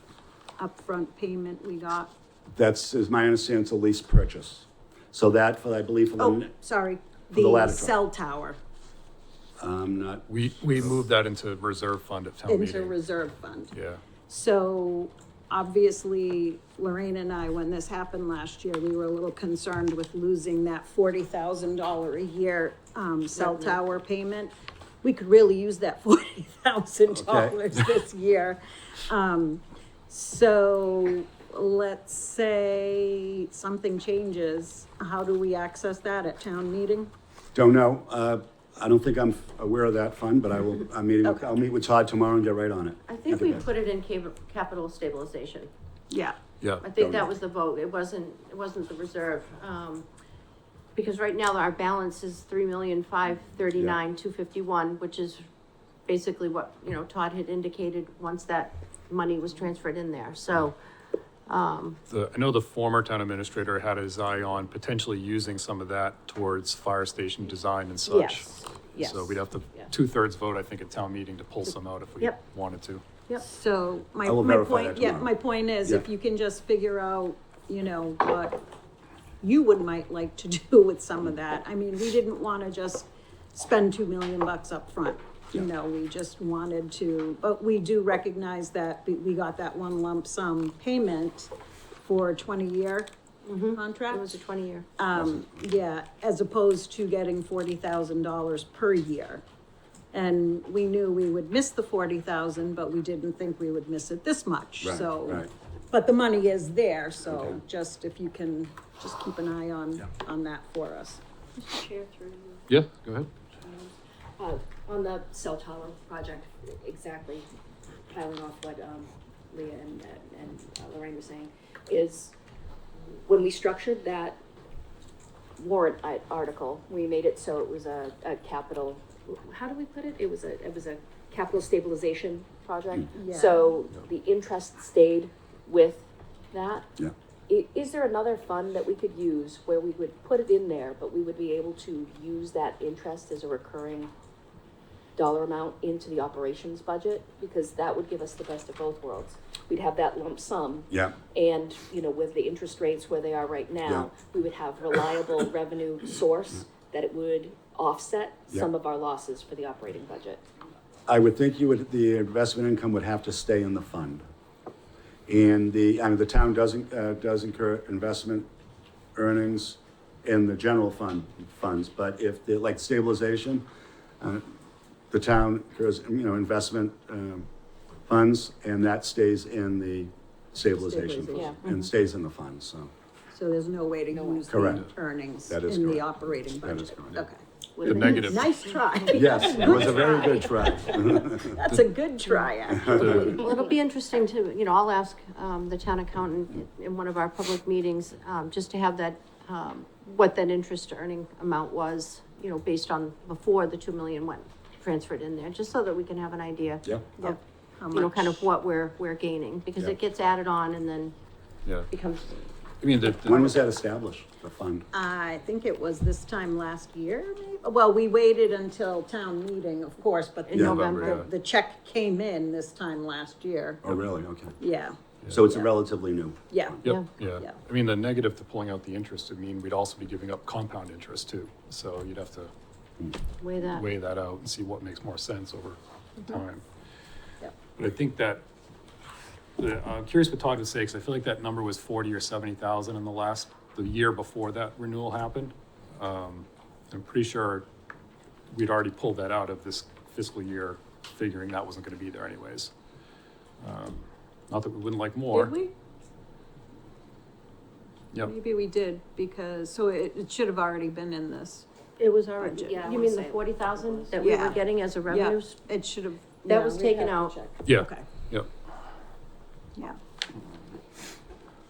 upfront payment we got. That's, is my understanding, it's a lease purchase. So that, for I believe, for Oh, the, sorry, the the ladder truck. cell tower I'm not, We, we moved that into reserve fund at Oh, town into meeting. reserve fund. Yeah, So obviously, Lorraine and I, when this happened last year, we were a little concerned with losing that forty thousand dollar a year um cell tower payment. We could really use that forty thousand dollars this year. Um, so let's say something changes, how do we access that at town meeting? don't know. Uh, I don't think I'm aware of that fund, but I will, I'm meeting, with- I'll meet with Todd tomorrow and get right on it. I think we put it in cap- capital stabilization. Yeah. yeah. I think that was the vote. It wasn't, it wasn't the reserve. Um, because right now our balance is three million, five thirty-nine, two fifty-one, which is basically what, you know, Todd had indicated once that money was transferred in there. So, The, I know the former town administrator had his eye on potentially using some of that towards fire station design and such. Yes, yes. So we'd have to, Yeah. two-thirds vote, I think, at town meeting to pull some out if we Yep. wanted to. yep, So my, I will my verify point, that yeah, tomorrow. my point is if Yeah. you can just figure out, you know, what you would might like to do with some of that. I mean, we didn't wanna just spend two million bucks up front. You Yeah. know, we just wanted to, but we do recognize that we, we got that one lump sum payment for a twenty-year contract. Mm-hmm. it was a twenty-year. Um, yeah, as opposed to getting forty thousand dollars per year. And we knew we would miss the forty thousand, but we didn't think we would miss it this much, Right, so. right. But the money is there, so Okay. just if you can, just keep an eye on, Yeah. on that for us. Chair through you. Yeah, go ahead. Uh, on the cell tower project, exactly, piling off what, um, Leah and, and uh, Lorraine were saying, is when we structured that warrant i- article, we made it so it was a, a capital, how do we put it? It was a, it was a capital stabilization project. Yeah. So the interest stayed with that. Yeah. I- is there another fund that we could use where we would put it in there, but we would be able to use that interest as a recurring dollar amount into the operations budget? Because that would give us the best of both worlds. We'd have that lump sum. Yeah, And, you know, with the interest rates where they are right now, we would have reliable revenue source that it would offset some Yeah. of our losses for the operating budget. I would think you would, the investment income would have to stay in the fund. And the, I mean, the town doesn't, uh, does incur investment earnings in the general fund, funds, but if, the like stabilization, uh, the town incurs, you know, investment, um, funds, and that stays in the stabilization. Stabilization. Yeah. And stays in the fund, so So there's no way to use the Correct. earnings That is in the correct. operating That is budget. correct. Okay, The negative, nice try. Yes, it was a very good try. That's a good try, actually. the, Well, it'll be interesting to, you know, I'll ask, um, the town accountant in one of our public meetings, um, just to have that, um, what that interest earning amount was, you know, based on before the two million went transferred in there, just so that we can have an idea. Yeah. Yep. How You know, kind much? of what we're, we're gaining, because Yeah. it gets added on and then yeah. becomes, I mean, the, the- When was that established, the fund? Uh, I think it was this time last year, maybe? Well, we waited until town meeting, of course, but the in Yeah. November. The- The check came in this time last year. Oh, really? Okay. Yeah, So it's Yeah. relatively new. yeah, Yep, Yeah. yeah. Yeah. I mean, the negative to pulling out the interest, I mean, we'd also be giving up compound interest too. So you'd have to Way that. weigh that out and see what makes more sense over Mm-hmm. time. yeah. But I think that, the- I'm curious what Todd would say, because I feel like that number was forty or seventy thousand in the last, the year before that renewal happened. Um, I'm pretty sure we'd already pulled that out of this fiscal year, figuring that wasn't gonna be there anyways. Um, Not that we wouldn't like more. Did we? Yep. Maybe we did because, so it, it should have already been in this. It was already, you Yeah, I wanna mean the say- forty thousand that we Yeah. were getting as a revenue? s- Yeah, It should have. That yeah, was we'd have taken to out. check. Yeah, Okay, yep. yeah.